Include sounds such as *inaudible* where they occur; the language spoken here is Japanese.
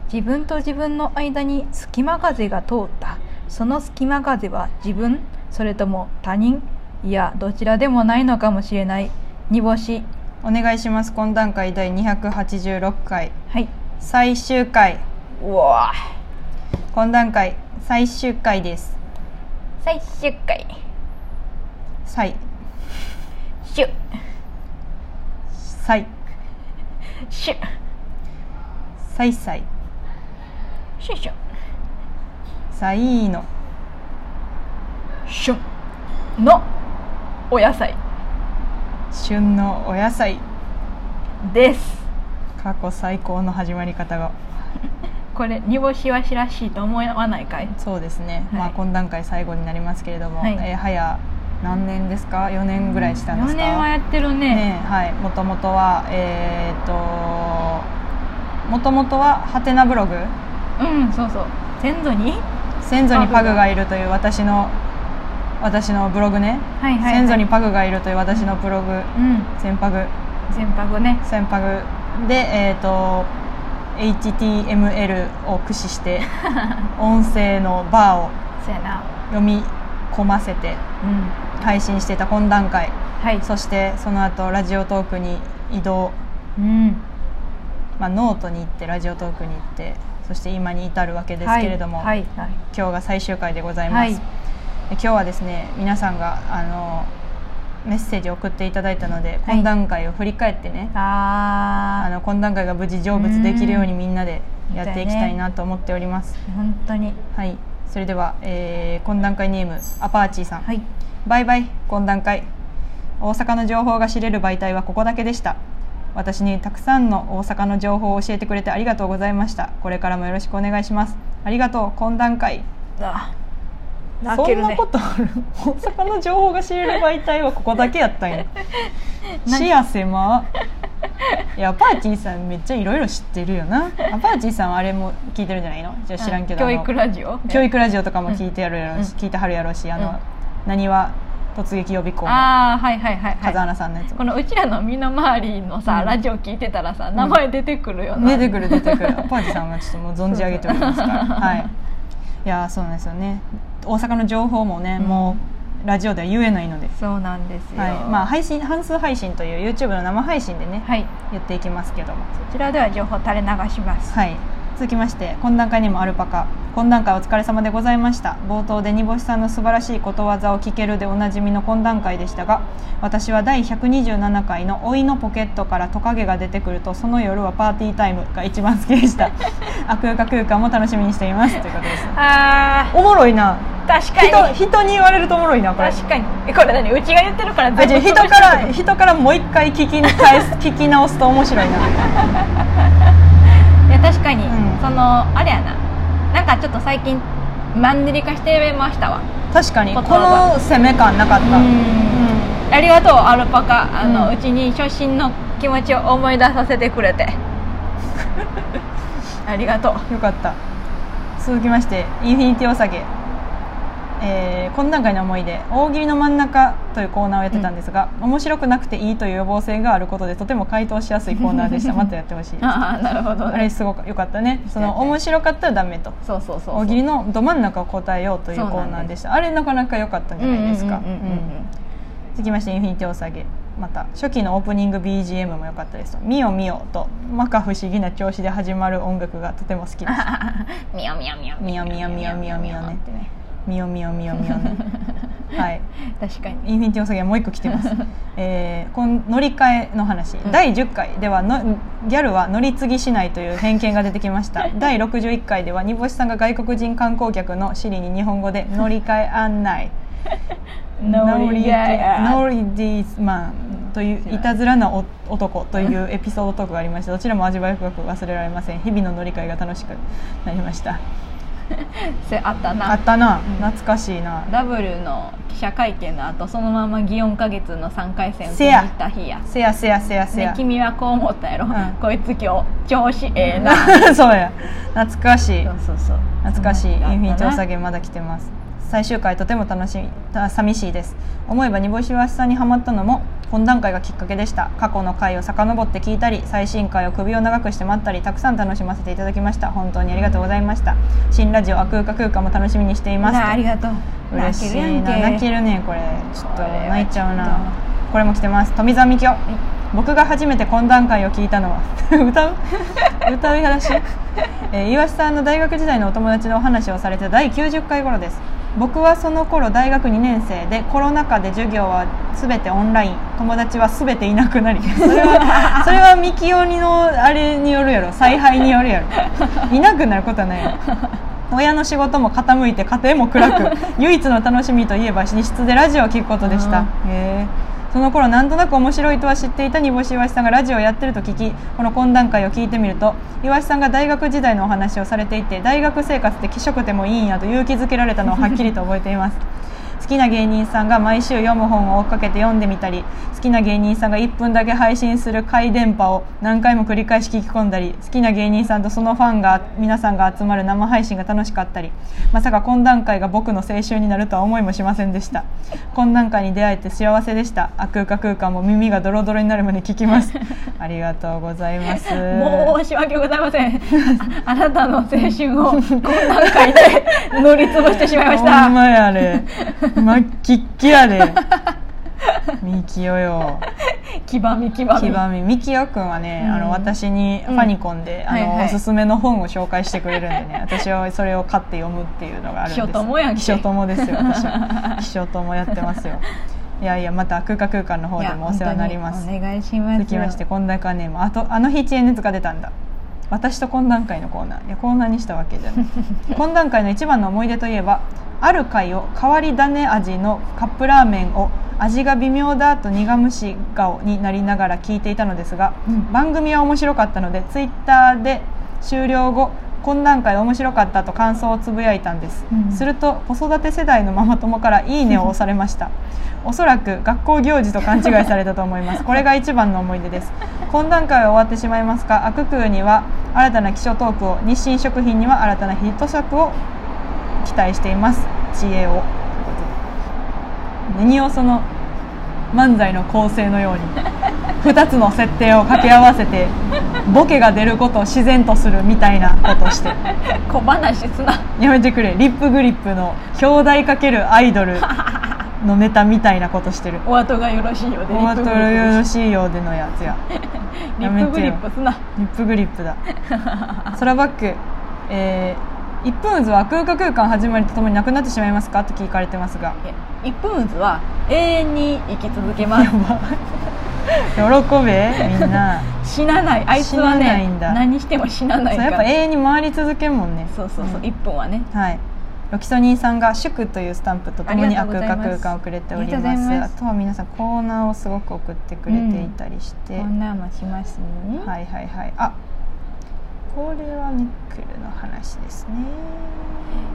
自分と自分の間に隙間風が通ったその隙間風は自分それとも他人いやどちらでもないのかもしれない煮干しお願いします懇談会第286回はい最終回うわ懇談会最終回です最終回最シュ最シュ最最シュシュ最のシュンのお野菜旬のお野菜です過去最高の始まり方がこれ煮干しわしらしいと思わないかいそうですね、はまいあ懇談会最後になりますけれども、はいえー早何年ですか4年ぐらいしたんです4か年はやってるねねはい、もともとはえー、っともともとはハテナブログうんそうそう先祖に先祖にパグがいるという私の私のブログね、はいはい、はい、先祖にパグがいるという私のブログうん先パグ全泊ね先パグでえー、っと HTML を駆使して *laughs* 音声のバーをそうやな読み込ませてうん配信してた懇談会はいそしてその後ラジオトークに移動うんまあ、ノートに行ってラジオトークに行ってそして今に至るわけですけれども、はいはい今日が最終回でございます、はいで今日はですね皆さんがあのメッセージを送っていただいたのではい懇談会を振り返ってね、ああの懇談会が無事成仏できるようにうんみんなでやっていきたいなと思っております、ー本当にはいそれでは、えー、懇談会ネームアパーチーさん、はいバイバイ懇談会大阪の情報が知れる媒体はここだけでした私にたくさんの大阪の情報を教えてくれてありがとうございましたこれからもよろしくお願いしますありがとう懇談会あそんなことある大阪の情報が知れる媒体はここだけやったん *laughs* や視野狭いやアパーティーさんめっちゃいろいろ知ってるよなアパーティーさんはあれも聞いてるんじゃないのじゃあ知らんけど、うあ教の育ラジオ教育ラジオとかも聞いてやるやろうし、うん聞いてはるやろうしあうんの、なにわ突撃予備校のああはいはいはい風はい穴さんのやつこのうちらの身の回りのさ、うんラジオ聞いてたらさ名前出てくるよな、出てくる出て *laughs* くるパーティーさんはちょっともう存じ上げておりますから *laughs* そうそうはいいやーそうなんですよね大阪の情報もね、もうラジオでは言えないので、そうなんですよはいまあ、配信半数配信という YouTube の生配信でね、はい言っていきますけどもこちらでは情報垂れ流しますはい続きまして懇談会にもアルパカ懇談会お疲れ様でございました冒頭で煮干しさんの素晴らしいことわざを聞けるでおなじみの懇談会でしたが私は第127回の「老いのポケットからトカゲが出てくるとその夜はパーティータイム」が一番好きでした *laughs* 悪空間空間も楽しみにしていますということですあおもろいなー確人かに人に言われるとおもろいなこれ確かにえこれ何うちが言ってるからあじゃあ人か潰してらる人からもう一回聞き返す聞き直すと面白いないや確かに、うんそのあれやななんかちょっと最近マンネリ化してましたわ確かにこ言葉の攻め感なかった、うんありがとうアルパカあの、ううんちに初心の気持ちを思い出させてくれてありがとうよかった続きましてインフィニティおさげえー、懇談会の思い出大喜利の真ん中というコーナーをやってたんですが、面白くなくていいという予防性があることでとても回答しやすいコーナーで *laughs* したまたやってほしいですああなるほどあれすごくよかったねその面白かったらダメとそうそうそう大喜利のど真ん中を答えようというコーナーでしたあれなかなか良かったんじゃないですかうんうんうんうんうん続きましてインフィニティおさげまた初期のオープニング BGM も良かったです「みよみよ」と摩訶不思議な調子で始まる音楽がとても好きですうんみよみよみよみよみよみよみよみよねってね「みよみよみよみよ」 *laughs* ねはい確かにインフィニティおさげもう一個来て *laughs* ますえーこん乗り換えの話、ん第10回ではのギャルは乗り継ぎしないという偏見が出てきました *laughs* 第61回では煮干しさんが外国人観光客のシリに日本語で乗り換え案内乗り換えノリディーマンといういたずらなお男というエピソードトークがありましたどちらも味わい深く忘れられません日々の乗り換えが楽しくなりましたそれあったあなったな、ん懐かしいな W の記者会見の後そのまま祇園花月の3回戦をせや見た日やせやせやせやせでや、 *laughs* 君はこう思ったやろ、んこいつ今日調子ええな *laughs* そうや懐かしいそうそうそう懐かしいインフィニティお下げげまだ来てます最終回とても楽しみあ寂しいです思えば煮干しわしさんにはまったのも懇談会がきっかけでした過去の回を遡って聞いたり最新回を首を長くして待ったりたくさん楽しませていただきました本当にありがとうございました新ラジオあ空か空かも楽しみにしていますなありがとう嬉しいな泣泣けけるやんけるねこれちょっとこれは泣いちゃうちょなこれも来てます富澤美京僕が初めて懇談会を聞いたのは *laughs* 歌 *laughs* う歌う話、えー、岩下さんの大学時代のお友達のお話をされて第90回頃です僕はその頃大学2年生でコロナ禍で授業は全てオンライン友達は全ていなくなり *laughs* それはそれはみきおにのあれによるやろ采配によるやろいなくなることはないよ親の仕事も傾いて家庭も暗く唯一の楽しみといえば寝室でラジオを聞くことでしたへえその頃なんとなく面白いとは知っていた煮干しわしさんがラジオをやってると聞きこの懇談会を聞いてみるとわしさんが大学時代のお話をされていて大学生活って気色でもいいんやと勇気づけられたのをはっきりと覚えています好きな芸人さんが毎週読む本を追っかけて読んでみたり好きな芸人さんが1分だけ配信する回電波を何回も繰り返し聞き込んだり好きな芸人さんとそのファンが皆さんが集まる生配信が楽しかったりまさか懇談会が僕の青春になるとは思いもしませんでした懇談会に出会えて幸せでしたあ空か空間も耳がドロドロになるまで聞き *laughs* ますありがとうございます申し訳ございませ *laughs* んああなたの青春を懇談 *laughs* 会で乗り潰してしまいましほんたまやれまっきっきや *laughs* れみきよよ黄ばみ黄ばみきばみみきよくんはね、うんあの私にファニコンで、うんあのはいはいおすすめの本を紹介してくれるんでね *laughs* 私はそれを買って読むっていうのがあ *laughs* るんです秘書友やんけ秘書友です *laughs* よ私は秘書友やってますよいやいやまた空間空間の方でもお世話になりますいや本当にお願いします続きまして懇談会ネームあとあの日知恵熱が出たんだ私と懇談会のコーナーいやコーナーにしたわけじゃ *laughs* ない懇談会の一番の思い出といえばある回を変わり種味のカップラーメンを味が微妙だと苦虫顔になりながら聞いていたのですがうん番組は面白かったのでツイッターで終了後懇談会面白かったと感想をつぶやいたんです、うんすると子育て世代のママ友から「いいね」を押されま *laughs* したおそらく学校行事と勘違いされたと思いますこれが一番の思い出です懇談会は終わってしまいますが悪空には新たな気象トークを日清食品には新たなヒット作を期待しています知恵を何をその漫才の構成のよう *laughs* に2つの設定を掛け合わせてボケが出ることを自然とするみたいなことをして小話すなやめてくれリップグリップの兄弟×アイド *laughs* ルのネタみたいなことしてるお後がよろしいようでお後がよろしいようでのやつやリップグリップすなリップグリップ *laughs* だ空バック、えー、1分渦は空間空間始まりとともになくなってしまいますかと聞かれてますがいや一分渦は永遠に生き続けます喜べみんな死なないあいつは死なないねんだ何しても死な *laughs* なそいうやかっぱら永遠に回り続けるもんねそうそうそう、ん一本はねはい。ロキソニンさんが祝というスタンプとともにあ悪りがとうございま空す空間をくれておりありがまとうすございまあすとは皆さんコーナーをすごく送ってくれていたりして、こんなんもしますね、はいはいはいあこれはニックルの話ですね